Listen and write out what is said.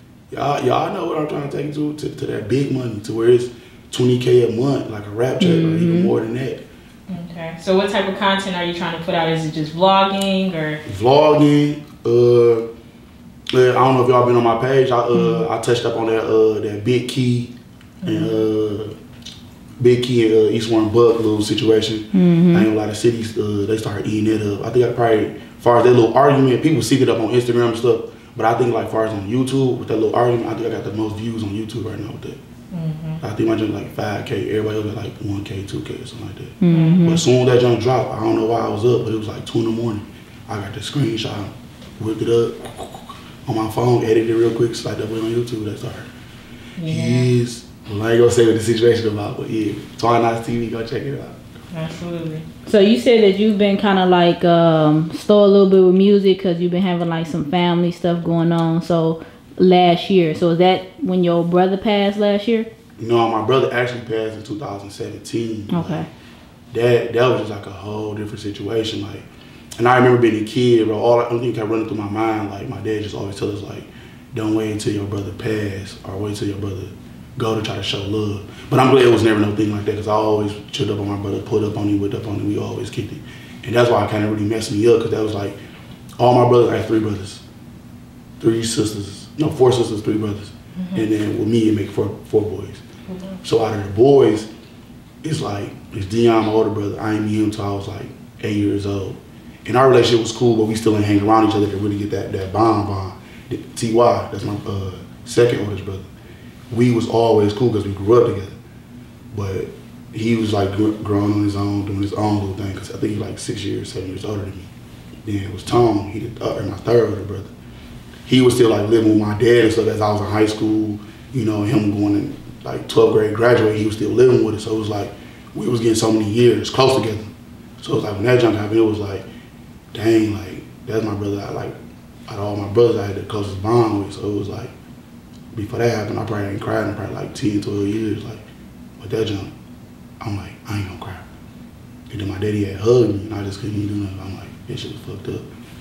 y'all. Y'all know what I'm trying to take it to, to to that big money, to where it's 20k a month, like a rap check, or mm-hmm. even more than that. Okay. So, what type of content are you trying to put out? Is it just vlogging or? vlogging. Uh, I don't know if y'all been on my page. I uh, I touched up on that uh, that big key and uh, big key and uh, East Warren Buck little situation. I ain't gonna lie, the cities uh, they started eating it up. I think I probably, as far as that little argument, people seek it up on Instagram and stuff. But I think like, far as on YouTube with that little argument, I think I got the most views on YouTube right now with that. I think my jump like 5K. Everybody else got like 1K, 2K, or something like that. But as soon as that jump dropped, I don't know why I was up, but it was like 2 in the morning. I got the screenshot, whipped it up on my phone, edited it real quick, slapped that way on YouTube. That's all right. Yes. Well, I ain't gonna say what the situation about, but yeah. Twan Knots TV, go check it out. Absolutely. So you said that you've been kind of like um, slow a little bit with music because you've been having like some family stuff going on. So last year, so is that when your brother passed last year? No, my brother actually passed in 2017. Okay. that that was just like a whole different situation. Like, and I remember being a kid, bro. All I only thing kept running through my mind, like my dad just always tell us, like, don't wait until your brother pass or wait until your brother go to try to show love. But I'm glad it was never no thing like that because I always chilled up on my brother, pulled up on him, whipped up on him. We always kicked it, and that's why I kind of really messed me up because that was like all my brothers. I had three brothers, three sisters, no four sisters, three brothers, and then with me it make four four boys. So out of the boys, it's like it's Dion, my older brother. I ain't meet him until I was like eight years old. And our relationship was cool, but we still ain't hang around each other to really get that that bond bond. Ty, that's my uh, second oldest brother. We was always cool because we grew up together. But he was like growing on his own, doing his own little thing. Cause I think he's like six years, seven years older than me. Then it was Tom, he the uh, my third older brother. He was still like living with my dad and stuff as I was in high school. You know, him going in like 12th grade, graduate, he was still living with us. So it was like we was getting so many years close together. So it was like when that jump happened, it was like, dang, like that's my brother. I like out of all my brothers, I had the closest bond with. So it was like before that happened, I probably ain't cried in probably like 10, 12 years. Like, but that jump, I'm like, I ain't gonna cry. And then my daddy had hugged me, and I just couldn't do nothing. I'm like, this shit was fucked up.